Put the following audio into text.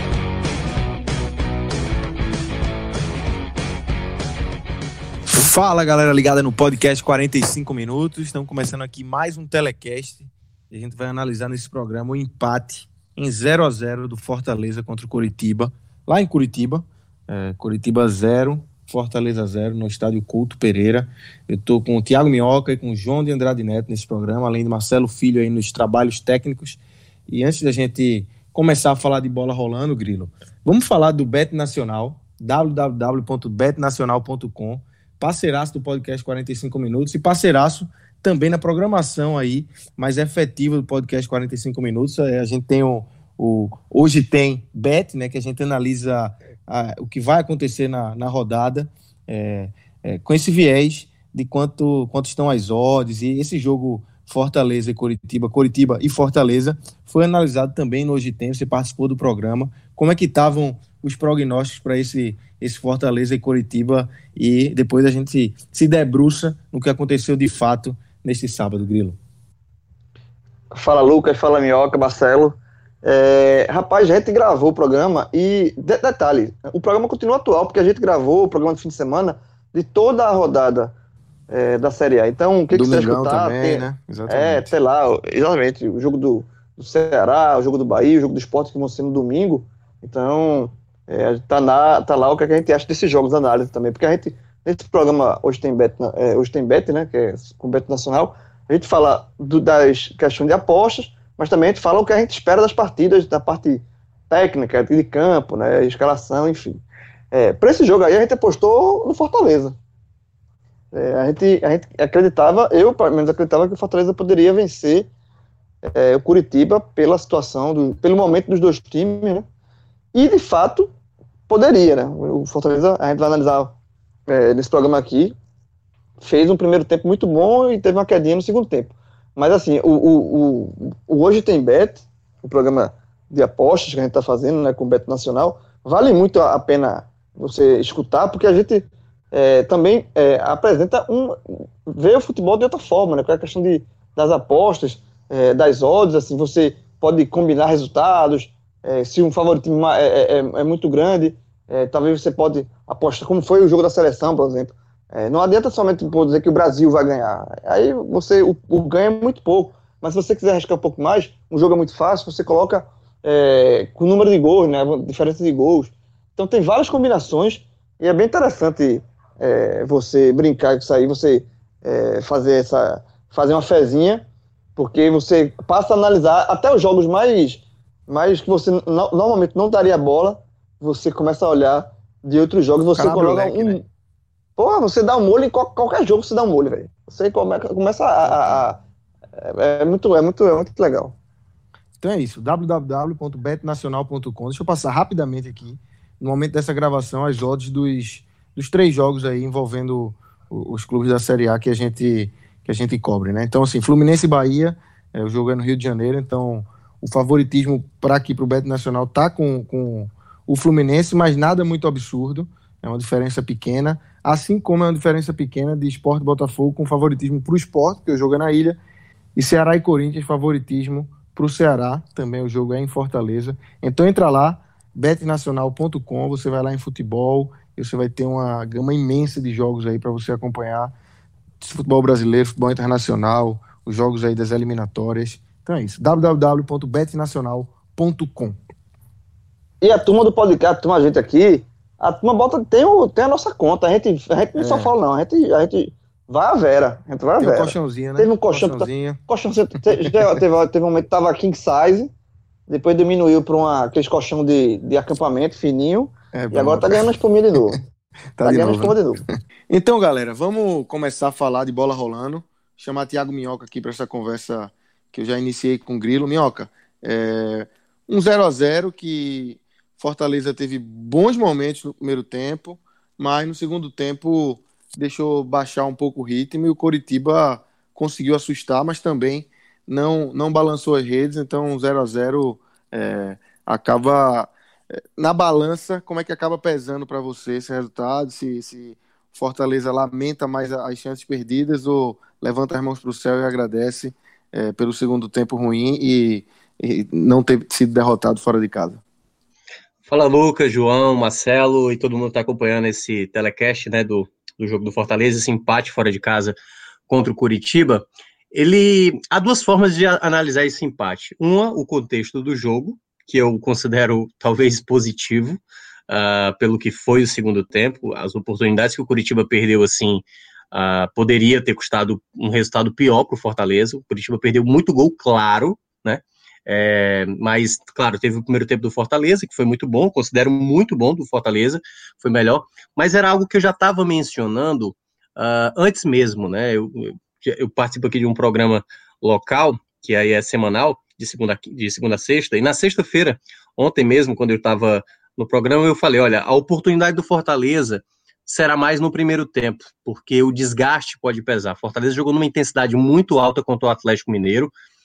Fala galera ligada no podcast 45 minutos. Estamos começando aqui mais um telecast. E a gente vai analisar nesse programa o empate em 0 a 0 do Fortaleza contra o Curitiba, lá em Curitiba. É, Curitiba 0, Fortaleza 0, no estádio Couto Pereira. Eu estou com o Thiago Minhoca e com o João de Andrade Neto nesse programa, além de Marcelo Filho aí nos trabalhos técnicos. E antes da gente começar a falar de bola rolando, Grilo, vamos falar do Bet Nacional, www.betnacional.com parceiraço do podcast 45 Minutos e parceiraço também na programação aí mais efetiva do podcast 45 Minutos. É, a gente tem o, o hoje tem Bet, né, que a gente analisa a, o que vai acontecer na, na rodada é, é, com esse viés de quanto, quanto estão as odds e esse jogo Fortaleza e Curitiba, Curitiba e Fortaleza foi analisado também no Hoje Tem, você participou do programa. Como é que estavam os prognósticos para esse, esse Fortaleza e Coritiba e depois a gente se, se debruça no que aconteceu de fato neste sábado, Grilo. Fala Lucas, fala Minhoca, Marcelo. É, rapaz, a gente gravou o programa e, de, detalhe, o programa continua atual, porque a gente gravou o programa de fim de semana de toda a rodada é, da Série A. Então, o que, que você escutar? Também, tem, né? Exatamente. É, sei lá, exatamente, o jogo do, do Ceará, o jogo do Bahia, o jogo do esporte que vão ser no domingo. Então, é, tá, na, tá lá o que a gente acha desses jogos, análise também, porque a gente, nesse programa Hoje Tem Bet, é, hoje tem Bet né, que é com Bet Nacional, a gente fala do, das questões de apostas, mas também a gente fala o que a gente espera das partidas, da parte técnica, de campo, né, escalação, enfim. É, para esse jogo aí, a gente apostou no Fortaleza. É, a, gente, a gente acreditava, eu pelo menos acreditava que o Fortaleza poderia vencer é, o Curitiba pela situação, do, pelo momento dos dois times, né? E, de fato, poderia, né? O Fortaleza, a gente vai analisar é, nesse programa aqui, fez um primeiro tempo muito bom e teve uma quedinha no segundo tempo. Mas, assim, o, o, o, o Hoje Tem Bet, o programa de apostas que a gente está fazendo né, com o Bet Nacional, vale muito a pena você escutar, porque a gente é, também é, apresenta um. vê o futebol de outra forma, né? Com a questão de, das apostas, é, das odds, assim, você pode combinar resultados, é, se um favoritismo é, é, é, é muito grande, é, talvez você pode apostar, como foi o jogo da seleção, por exemplo. É, não adianta somente dizer que o Brasil vai ganhar. Aí você o, o ganho é muito pouco. Mas se você quiser arriscar um pouco mais, um jogo é muito fácil, você coloca com o número de gols, né, diferença de gols. Então tem várias combinações e é bem interessante você brincar com isso aí, você fazer essa fazer uma fezinha, porque você passa a analisar até os jogos mais mas que você no, normalmente não daria bola, você começa a olhar de outros jogos, você coloca leque, um. Né? Porra, você dá um molho em qualquer jogo, você dá um molho, velho. Você come, começa a, a, a. é, é, muito, é, muito, é muito legal. Então é isso, www.betnacional.com. Deixa eu passar rapidamente aqui, no momento dessa gravação, as odds dos, dos três jogos aí envolvendo os clubes da Série A que a gente, que a gente cobre, né? Então, assim, Fluminense e Bahia, é, o jogo é no Rio de Janeiro, então o favoritismo para aqui, para o Beto Nacional, tá com, com o Fluminense, mas nada muito absurdo. É uma diferença pequena. Assim como é uma diferença pequena de esporte Botafogo com favoritismo para o esporte, que o jogo é na ilha, e Ceará e Corinthians, favoritismo para o Ceará, também o jogo é em Fortaleza. Então entra lá, betnacional.com, você vai lá em futebol, e você vai ter uma gama imensa de jogos aí para você acompanhar. Futebol brasileiro, futebol internacional, os jogos aí das eliminatórias. Então é isso, www.betnacional.com. E a turma do podcast, a turma a gente aqui, a turma bota, tem, o, tem a nossa conta, a gente, a gente não é. só fala não, a gente, a gente vai a Vera, a gente vai a Vera. Tem um colchãozinho, né? Teve um colchão, colchãozinho. colchão teve, teve, teve um momento que tava king size, depois diminuiu para aqueles colchão de, de acampamento fininho, é e agora tá ganhando a espuminha de novo. tá, tá de ganhando novo, né? de novo. Então, galera, vamos começar a falar de bola rolando. Chamar Thiago Minhoca aqui para essa conversa que eu já iniciei com o Grilo. Minhoca, é um 0 a 0 que Fortaleza teve bons momentos no primeiro tempo, mas no segundo tempo deixou baixar um pouco o ritmo e o Coritiba conseguiu assustar, mas também não, não balançou as redes, então 0 a 0 é, acaba é, na balança, como é que acaba pesando para você esse resultado? Se, se Fortaleza lamenta mais as chances perdidas ou levanta as mãos para o céu e agradece é, pelo segundo tempo ruim e, e, não ter sido derrotado fora de casa? Fala Lucas, João, Marcelo e todo mundo está acompanhando esse telecast né, do, do jogo do Fortaleza, esse empate fora de casa contra o Curitiba. Ele há duas formas de analisar esse empate. Uma, o contexto do jogo, que eu considero talvez positivo, uh, pelo que foi o segundo tempo. As oportunidades que o Curitiba perdeu, assim, uh, poderia ter custado um resultado pior para o Fortaleza. O Curitiba perdeu muito gol, claro, né? É, mas, claro, teve o primeiro tempo do Fortaleza, que foi muito bom, considero muito bom do Fortaleza, foi melhor, mas era algo que eu já estava mencionando uh, antes mesmo, né? Eu, eu participo aqui de um programa local, que aí é semanal, de segunda, de segunda a sexta, e na sexta-feira, ontem mesmo, quando eu estava no programa, eu falei: olha, a oportunidade do Fortaleza será mais no primeiro tempo, porque o desgaste pode pesar. Fortaleza jogou numa intensidade muito alta contra o Atlético Mineiro.